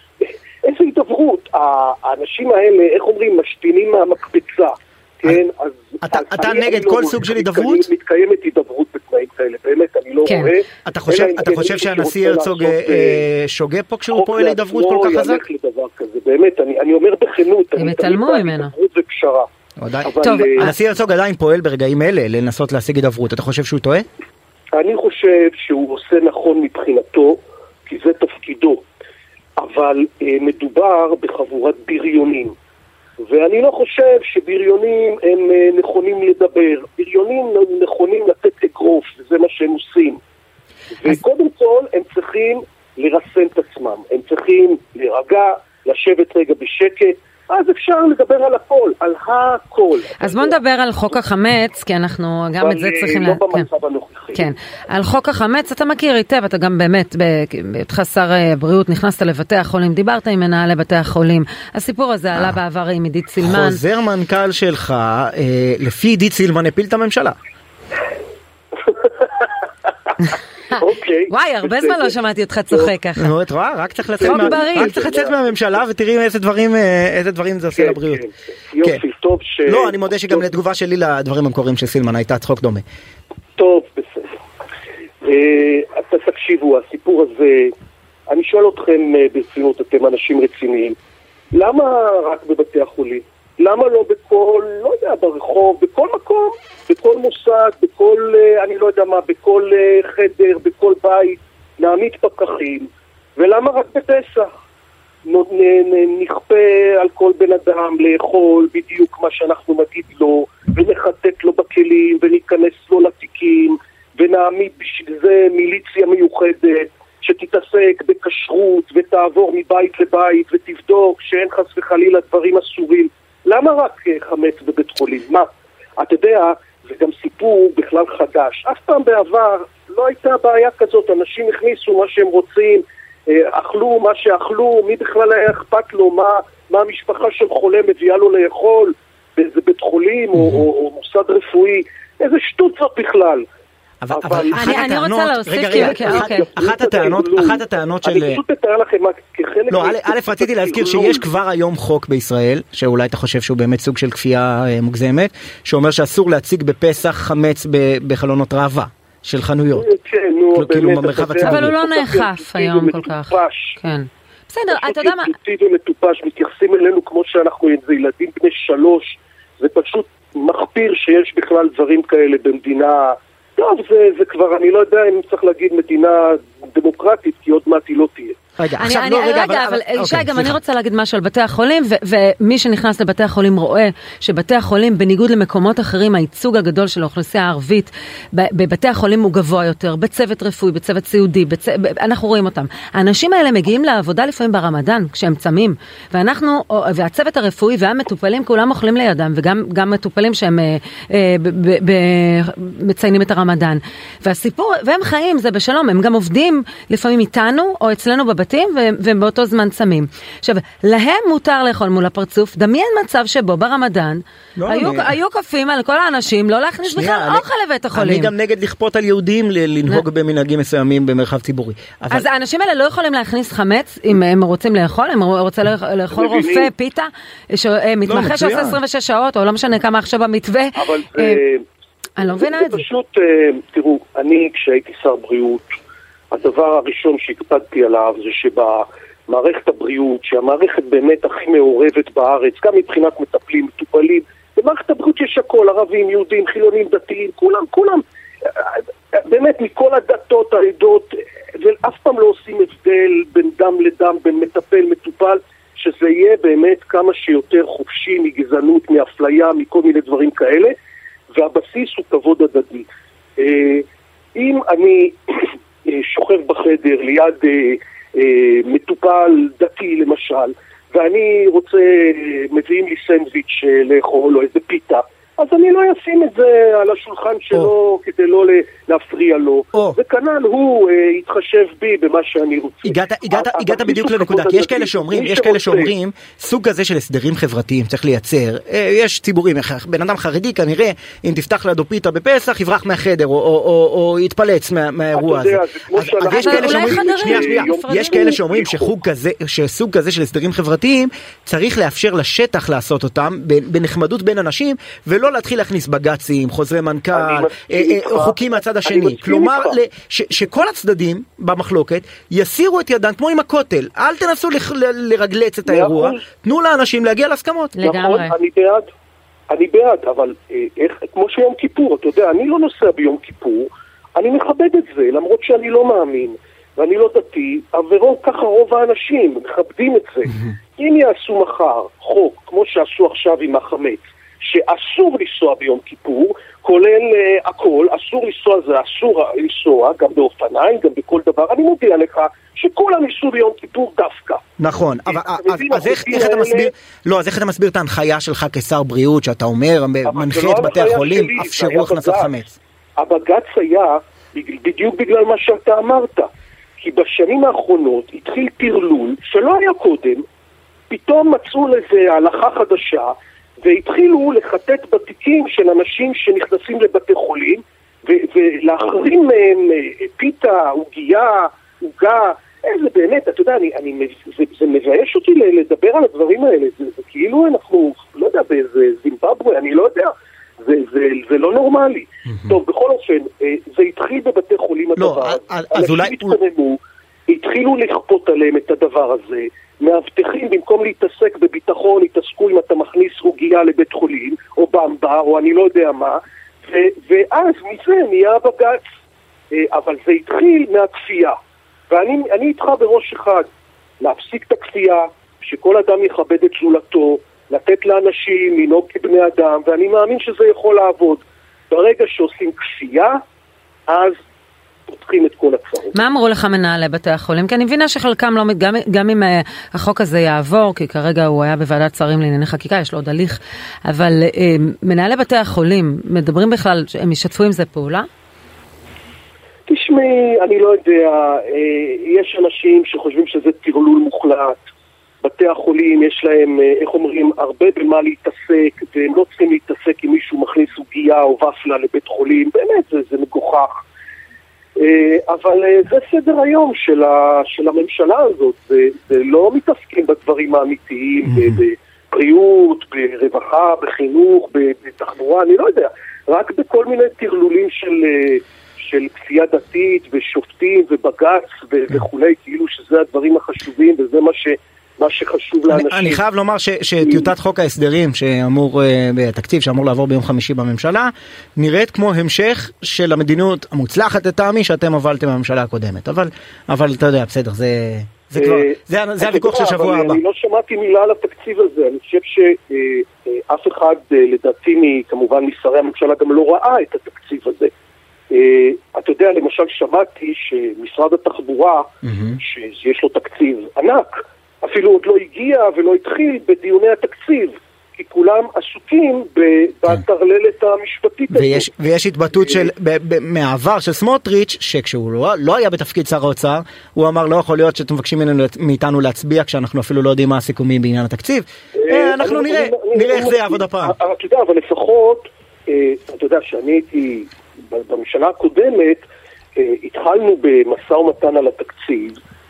איזה הידברות? האנשים האלה, איך אומרים, משתינים מהמקפצה. כן, אז... אתה, אז אתה נגד כל סוג של הידברות? מתקיימת הידברות בתנאים כאלה, באמת, אני לא כן. רואה. אתה חושב, אתה חושב שהנשיא הרצוג אה, שוגה פה כשהוא פועל להידברות כל כך חזק? באמת, אני, אני אומר בכנות. הם התעלמו ממנו. הידברות ופשרה. טוב, הנשיא הרצוג עדיין פועל ברגעים אלה לנסות להשיג הידברות, אתה חושב שהוא טועה? אני חושב שהוא עושה נכון מבחינתו, כי זה תפקידו, אבל אה, מדובר בחבורת בריונים, ואני לא חושב שבריונים הם אה, נכונים לדבר, בריונים נכונים לתת אגרוף, וזה מה שהם עושים. אז... וקודם כל הם צריכים לרסן את עצמם, הם צריכים להירגע, לשבת רגע בשקט, אז אפשר לדבר על הכל, על הכל. אז בוא נדבר על חוק החמץ, כי אנחנו גם את זה צריכים... אבל לא במצב הנוכחי. כן. על חוק החמץ אתה מכיר היטב, אתה גם באמת, בהיותך שר הבריאות, נכנסת לבתי החולים, דיברת עם מנהלי בתי החולים. הסיפור הזה עלה בעבר עם עידית סילמן. חוזר מנכ"ל שלך, לפי עידית סילמן, הפיל את הממשלה. אוקיי. וואי, הרבה זמן לא שמעתי אותך צוחק ככה. נו, את רואה? רק צריך לצאת מהממשלה ותראי איזה דברים זה עושה לבריאות. יופי, טוב ש... לא, אני מודה שגם לתגובה שלי לדברים המקוריים של סילמן הייתה צחוק דומה. טוב, בסדר. אתה תקשיבו, הסיפור הזה, אני שואל אתכם אה, ברצינות, אתם אנשים רציניים, למה רק בבתי החולים? למה לא בכל, לא יודע, ברחוב, בכל מקום, בכל מוסד, בכל, אה, אני לא יודע מה, בכל אה, חדר, בכל בית, נעמיד פקחים, ולמה רק בפסח? נכפה על כל בן אדם לאכול בדיוק מה שאנחנו נגיד לו, ונחטט לו בכלים, וניכנס לו לתיקים, ונעמיד בשביל זה מיליציה מיוחדת שתתעסק בכשרות ותעבור מבית לבית ותבדוק שאין חס וחלילה דברים אסורים. למה רק אה, חמץ בבית חולים? מה? אתה יודע, זה גם סיפור בכלל חדש. אף פעם בעבר לא הייתה בעיה כזאת, אנשים הכניסו מה שהם רוצים, אה, אכלו מה שאכלו, מי בכלל היה אכפת לו, מה, מה המשפחה של חולה מביאה לו לאכול באיזה בית חולים או, או, או מוסד רפואי, איזה שטות זאת בכלל. אבל, אבל אחת אני, הטענות, אני רוצה להוסיף, רגע, רגע, אוקיי, אוקיי. אחת הטענות, אחת הטענות של... אני פשוט אתאר לכם מה כחלק... לא, א', רציתי להזכיר שיש כבר היום חוק בישראל, שאולי אתה חושב שהוא באמת סוג של כפייה אה, מוגזמת, שאומר שאסור להציג בפסח חמץ בחלונות ראווה. של חנויות. כן, נו, כאילו במרחב הציבורי. אבל הוא לא נאכף היום כל כך. כן. בסדר, אתה יודע מה... פשוט ומטופש, מתייחסים אלינו כמו שאנחנו איזה ילדים בני שלוש, זה פשוט מחפיר שיש בכלל דברים כאלה במדינה טוב, זה, זה כבר, אני לא יודע אם צריך להגיד מדינה דמוקרטית, כי עוד מעט היא לא תהיה. רגע, עכשיו, אני, לא, רגע, רגע, אבל, אבל אוקיי, שי, גם אני רוצה להגיד משהו על בתי החולים, ו- ומי שנכנס לבתי החולים רואה שבתי החולים, בניגוד למקומות אחרים, הייצוג הגדול של האוכלוסייה הערבית בבתי החולים הוא גבוה יותר, בצוות רפואי, בצוות סיעודי, בצ... אנחנו רואים אותם. האנשים האלה מגיעים לעבודה לפעמים ברמדאן, כשהם צמים, ואנחנו, והצוות הרפואי והמטופלים, כולם אוכלים לידם, וגם מטופלים שהם אה, אה, ב- ב- מציינים את הרמדאן. והסיפור, והם חיים, זה בשלום, הם גם עובדים לפעמים איתנו, או אצלנו בבתי בתים והם באותו זמן צמים. עכשיו, להם מותר לאכול מול הפרצוף, דמיין מצב שבו ברמדאן לא, היו, אני... היו כופים על כל האנשים לא להכניס שנייה, בכלל אני, אוכל לבית החולים. אני גם נגד לכפות על יהודים לנהוג במנהגים מסוימים במרחב ציבורי. אבל... אז האנשים האלה לא יכולים להכניס חמץ אם הם רוצים לאכול, הם רוצים לאכול רופא, פיתה, שמתמחה לא, שעושה 26 שעות, או לא משנה כמה עכשיו המתווה. אבל אה, אני לא מבינה את זה. פשוט, אה, תראו, אני כשהייתי שר בריאות, הדבר הראשון שהקפדתי עליו זה שבמערכת הבריאות, שהמערכת באמת הכי מעורבת בארץ, גם מבחינת מטפלים, מטופלים, במערכת הבריאות יש הכל, ערבים, יהודים, חילונים, דתיים, כולם, כולם, באמת מכל הדתות, העדות, ואף פעם לא עושים הבדל בין דם לדם, בין מטפל, מטופל, שזה יהיה באמת כמה שיותר חופשי מגזענות, מאפליה, מכל מיני דברים כאלה, והבסיס הוא כבוד הדדי. אה, אם אני שוכב בחדר ליד אה, אה, מטופל דתי למשל, ואני רוצה, מביאים לי סנדוויץ' לאכול או איזה פיתה, אז אני לא אשים את זה על השולחן שלו oh. כדי לא להפריע לו. Oh. וכנ"ל הוא אה, יתחשב בי במה שאני רוצה. הגעת, הגעת, הגעת בדיוק לנקודה, כי יש כאלה שאומרים, יש כאלה שאומרים, סוג כזה של הסדרים חברתיים צריך לייצר. אה, יש ציבורים, בן אדם חרדי כנראה, אם תפתח לידו פיתה בפסח, יברח מהחדר, או, או, או, או יתפלץ מה, מהאירוע הזה. אז, אז יש כאלה שאומרים, שנייה, שנייה, יש כאלה שאומרים שסוג כזה של הסדרים חברתיים, צריך לאפשר לשטח לעשות אותם, בנחמדות בין אנשים, ולא להתחיל להכניס בג"צים, חוזרי מנכ"ל, אה, אה, חוקים מהצד השני. כלומר, שכל הצדדים במחלוקת יסירו את ידם, כמו עם הכותל. אל תנסו לרגלץ את האירוע, תנו לאנשים להגיע להסכמות. לגמרי. נכון, אני בעד. אני בעד, אבל אה, איך, כמו שיום כיפור, אתה יודע, אני לא נוסע ביום כיפור, אני מכבד את זה, למרות שאני לא מאמין, ואני לא דתי, אבל ככה רוב האנשים מכבדים את זה. אם יעשו מחר חוק, כמו שעשו עכשיו עם החמץ, שאסור לנסוע ביום כיפור, כולל uh, הכל, אסור לנסוע זה אסור לנסוע, גם באופניים, גם בכל דבר. אני מודיע לך שכולם ייסעו ביום כיפור דווקא. נכון, אבל אז, אז איך, איך אתה מסביר, לא, אז איך אתה מסביר את ההנחיה שלך כשר בריאות, שאתה אומר, מנחה את לא בתי החולים, אפשרו הכנסת חמץ? הבג"ץ היה בדיוק בגלל מה שאתה אמרת. כי בשנים האחרונות התחיל טרלול שלא היה קודם, פתאום מצאו לזה הלכה חדשה, והתחילו לחטט בתיקים של אנשים שנכנסים לבתי חולים ולהחרים מהם אה, פיתה, עוגייה, עוגה, איזה באמת, אתה יודע, אני, אני, זה, זה מבייש אותי לדבר על הדברים האלה, זה, זה כאילו אנחנו, לא יודע, באיזה זימבבואה, אני לא יודע, זה, זה, זה לא נורמלי. טוב, בכל אופן, אה, זה התחיל בבתי חולים לא, הדבר אולי- אנשים התקוממו, התחילו לכפות עליהם את הדבר הזה. מאבטחים, במקום להתעסק בביטחון, התעסקו אם אתה מכניס עוגייה לבית חולים, או במבה, או אני לא יודע מה, ו- ואז מזה נהיה בג"ץ. אה, אבל זה התחיל מהכפייה. ואני אני איתך בראש אחד, להפסיק את הכפייה, שכל אדם יכבד את זולתו, לתת לאנשים לנהוג כבני אדם, ואני מאמין שזה יכול לעבוד. ברגע שעושים כפייה, אז פותחים את כל הצרות. מה אמרו לך מנהלי בתי החולים? כי אני מבינה שחלקם לא, גם, גם אם אה, החוק הזה יעבור, כי כרגע הוא היה בוועדת שרים לענייני חקיקה, יש לו עוד הליך, אבל אה, מנהלי בתי החולים מדברים בכלל, הם ישתפו עם זה פעולה? תשמעי, אני לא יודע, אה, יש אנשים שחושבים שזה טרלול מוחלט. בתי החולים יש להם, אה, איך אומרים, הרבה במה להתעסק, והם לא צריכים להתעסק אם מישהו מכניס עוגייה או ופלה לבית חולים, באמת, זה, זה מגוחך. אה, אבל אה, זה סדר היום של, ה, של הממשלה הזאת, זה, זה לא מתעסקים בדברים האמיתיים, ב- בבריאות, ברווחה, בחינוך, בתחבורה, אני לא יודע, רק בכל מיני טרלולים של, אה, של כפייה דתית ושופטים ובג"ץ ו- וכולי, כאילו שזה הדברים החשובים וזה מה, ש, מה שחשוב לאנשים. אני חייב לומר ש, שטיוטת חוק ההסדרים שאמור, אה, בתקציב שאמור לעבור ביום חמישי בממשלה, נראית כמו המשך של המדיניות המוצלחת לטעמי שאתם הובלתם בממשלה הקודמת. אבל, אבל אתה יודע, בסדר, זה, זה כבר, אה, זה, הוויכוח של יודע, שבוע אבל הבא. אני לא שמעתי מילה על התקציב הזה, אני חושב שאף אחד, אה, לדעתי, כמובן משרי הממשלה גם לא ראה את התקציב הזה. אה, אתה יודע, למשל שמעתי שמשרד התחבורה, שיש לו תקציב ענק, אפילו עוד לא הגיע ולא התחיל בדיוני התקציב, כי כולם עסוקים בטרללת המשפטית הזאת. ויש, ויש התבטאות של, ב, ב, מהעבר של סמוטריץ', שכשהוא לא, לא היה בתפקיד שר האוצר, הוא אמר לא יכול להיות שאתם מבקשים מאיתנו להצביע כשאנחנו אפילו לא יודעים מה הסיכומים בעניין התקציב. אה, אנחנו אני- נראה, נראה איך זה יעבוד. הפעם. אבל אתה יודע, אבל לפחות, אה, אתה יודע, כשאני הייתי בממשלה הקודמת, אה, התחלנו במשא ומתן על התקציב,